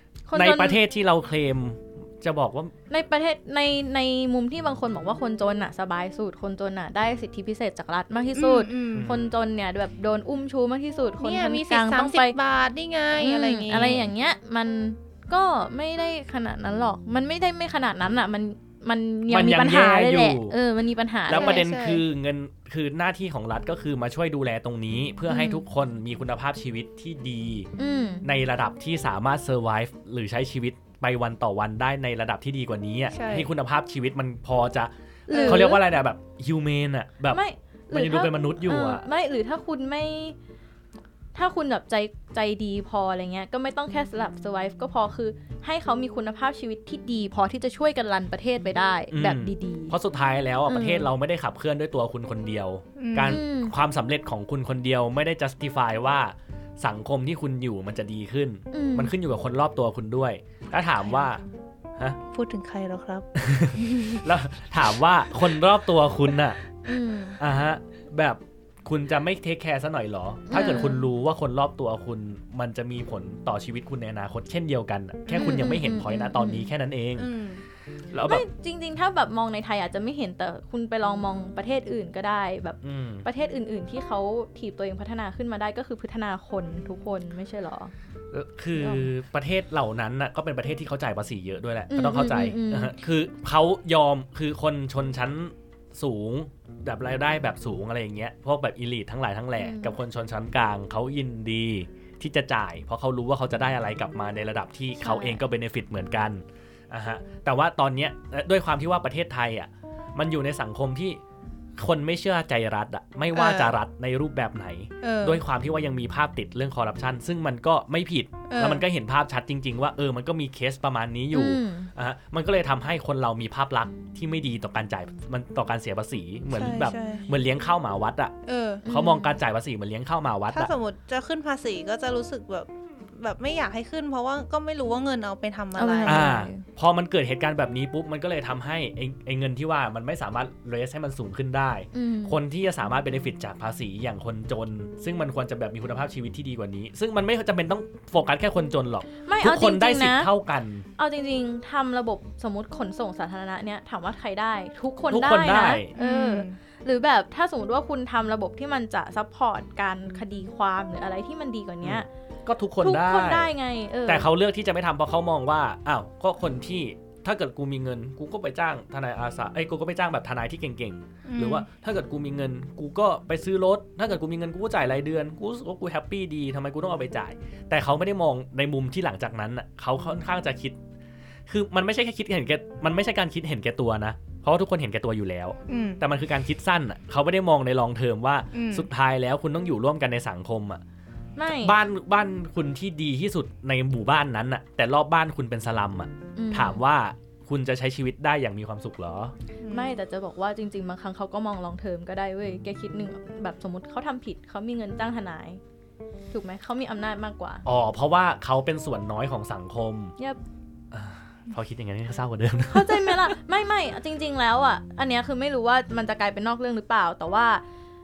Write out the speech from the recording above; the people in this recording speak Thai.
คน ใน จ ประเทศที่เราเคลมจะบอกว่า ในประเทศในในมุมที่บางคนบอกว่าคนจนอ่ะสบายสุด คนจนอ่ะได้สิทธิพิเศษจากรัฐมากที่สุด อืม คนจนเนี่ยแบบโดนอุ้มชูมากที่สุด คน เนี่ย ชั้น มี ก สิท ลาง ธิ์สา ต้ ม อง สิ ไป บบาทนี่ไงอะไรอย่าง ม งี้ อะไรอย่างเงี้ยมันก็ไม่ได้ขนาดนั้นหรอก มันไม่ได้ไม่ขนาดนั้นอ่ะ มันมันยั มั ง น มี ยัง ปัญหา แย่ เลยแหอละยู่ เออมันมีปัญหา แล้ว เลย ประเด็นคือเงินคือหน้าที่ของรัฐก็คือมาช่วยดูแลตรงนี้ เพื่อให้ทุกคนมีคุณภาพชีวิตที่ดี อืม ในระดับที่สามารถ survive หรือใช้ชีวิตไปวันต่อวันได้ในระดับที่ดีกว่านี้อะ ใช่ ที่คุณภาพชีวิตมันพอจะ หรือ เขาเรียกว่าอะไรนะแบบ human อะแบบ ไม่ มันยังดูเป็นมนุษย์อยู่อะ เไม่หรือถ้าคุณไม่ ถ้าคุณแบบใจใจดีพออะไรเงี้ย ก็ไม่ต้องแค่สลับ survive ก็พอคือ ให้เขามีคุณภาพชีวิตที่ดี พอที่จะช่วยกันรันประเทศไปได้ อืม แบบดี เพราะสุดท้ายแล้วอะ อืม ประเทศเราไม่ได้ขับเคลื่อนด้วยตัวคุณคนเดียว อืม การ อืม ความสำเร็จของคุณคนเดียวไม่ได้ justify ว่าสังคมที่คุณอยู่มันจะดีขึ้น ๆอืม มันขึ้นอยู่กับคนรอบตัวคุณด้วย ถ้าถามว่าฮะ พูดถึงใครแล้วครับ แล้วถามว่าคนรอบตัวคุณน่ะ อืม อ่าฮะแบบคุณจะไม่เทคแคร์ซะหน่อยเหรอ ถ้าเกิด อืม คุณรู้ว่าคนรอบตัวคุณ มันจะมีผลต่อชีวิตคุณในอนาคตเช่นเดียวกันอะแค่คุณ อืม ยังไม่เห็น อืม พอยต์นะ อืม ตอนนี้แค่นั้นเอง อืม แล้วแบ ไม่ บ จริง ๆ ถ้าแบบมองในไทยอาจจะไม่เห็นแต่คุณไปลองมองประเทศอื่นก็ได้แบบ อืม ประเทศอื่น ๆ ที่เขาถีบตัวเองพัฒนาขึ้นมาได้ก็คือพัฒนาคนทุกคนไม่ใช่เหรอ คือประเทศเหล่านั้นน่ะก็เป็นประเทศที่เขาจ่ายภาษีเยอะด้วยแหละ อืม ก็ต้องเข้าใจ อืมอืม อ่าฮะคือเขายอมคือคนชนชั้นสูง แบบรายได้แบบสูงอะไรอย่างเงี้ยพวกแบบอีลิททั้งหลายทั้งแหล่กับคนชนชั้นกลางเขายินดีที่จะจ่าย เพราะเขารู้ว่าเขาจะได้อะไรกลับมาในระดับที่เขาเองก็เบนฟิตเหมือนกันอ่ะฮะแต่ว่าตอนเนี้ยด้วยความที่ว่าประเทศไทยอ่ะมันอยู่ในสังคมที่คนไม่เชื่อใจรัฐอ่ะไม่ว่า เออ จะรัฐในรูปแบบไหน เออ ด้วยความที่ว่ายังมีภาพติดเรื่องคอร์รัปชันซึ่งมันก็ไม่ผิด เออ แล้วมันก็เห็นภาพชัดจริง ๆ ว่าเออมันก็มีเคสประมาณนี้อยู่ ม อ่ะฮะมันก็เลยทำให้คนเรามีภาพลักษณ์ที่ไม่ดีต่อการจ่ายมันต่อการเสียภาษีเหมือน ใช่ แบบ ใช่ เหมือนเลี้ยงข้าวหมาวัดอ่ะ เออ อืม เขามองการจ่ายภาษีเหมือนเลี้ยงข้าวหมาวัด ถ้า อ่ะ สมมติจะขึ้นภาษีก็จะรู้สึกแบบแบบไม่อยากให้ขึ้น เพราะว่าก็ไม่รู้ว่าเงินเอาไปทำอะไร เอาไป อ่า พอมันเกิดเหตุการณ์แบบนี้ปุ๊บมันก็เลยทำให้ไอ้ไอ้เงินที่ว่ามันไม่สามารถเรสให้มันสูงขึ้นได้ อืม คนที่จะสามารถเบนฟิตจากภาษีอย่างคนจน ซึ่งมันควรจะแบบมีคุณภาพชีวิตที่ดีกว่านี้ ซึ่งมันไม่จำเป็นต้องโฟกัสแค่คนจนหรอก ไม่ ทุก เอา คนได้ จริงๆ สิท นะ ธิ์เท่ากัน เอาจริงๆทำระบบสมมติขนส่งสาธารณะเนี่ยถามว่าใครได้ ทุกคน ทุก ได้ คนได้ นะเอออหรือแบบถ้าสมมติว่าคุณทำระบบที่มันจะซัพพอร์ตการคดีความหรืออะไรที่มันดีกว่าเนี้ย ก็ทุกคน ทุก ได้ คนได้ไงเออ แต่เขาเลือกที่จะไม่ทำเพราะเขามองว่า อ้าว ก็คนที่ถ้าเกิดกูมีเงิน กูก็ไปจ้างทนายอาสาเอ้ย กูก็ไปจ้างแบบทนายที่เก่งๆ หรือว่าถ้าเกิดกูมีเงิน กูก็ไปซื้อรถ ถ้าเกิดกูมีเงินกูก็จ่ายรายเดือน กูรู้สึกว่ากูแฮปปี้ดีทำไมกูต้องเอาไปจ่าย แต่เขาไม่ได้มองในมุมที่หลังจากนั้นน่ะเขาค่อนข้างจะคิด คือมันไม่ใช่แค่คิดเห็นแก่ มันไม่ใช่การคิดเห็นแก่ตัวนะ เพราะว่าทุกคนเห็นแก่ตัวอยู่แล้ว อืม แต่มันคือการคิดสั้นน่ะเขาไม่ได้มองในลองเทอมว่า อืม สุดท้ายแล้วคุณต้องอยู่ร่วมกันในสังคมอ่ะ ไม่ บ้านบ้านคุณที่ดีที่สุดในหมู่บ้านนั้นน่ะ แต่รอบบ้านคุณเป็นสลัมอ่ะ อื ถามว่าคุณจะใช้ชีวิตได้อย่างมีความสุขเหรอ ไม่แต่จะบอกว่าจริง ๆ บางครั้งเขาก็มองลองเทอมก็ได้เว้ยแกคิดหนึ่งแบบสมมติเขาทำผิดเขามีเงินจ้างทนาย ถูกไหมเขามีอำนาจมากกว่า อ๋อ เพราะว่าเขาเป็นส่วนน้อยของสังคม เนี่ย พอคิดอย่างนี้นก็เศร้ากว่าเดิมนะ เข้าใจไหมล่ะ ไม่ไม่จริง ๆ แล้วอ่ะ อันเนี้ยคือไม่รู้ว่ามันจะกลายเป็นนอกเรื่องหรือเปล่า แต่ว่า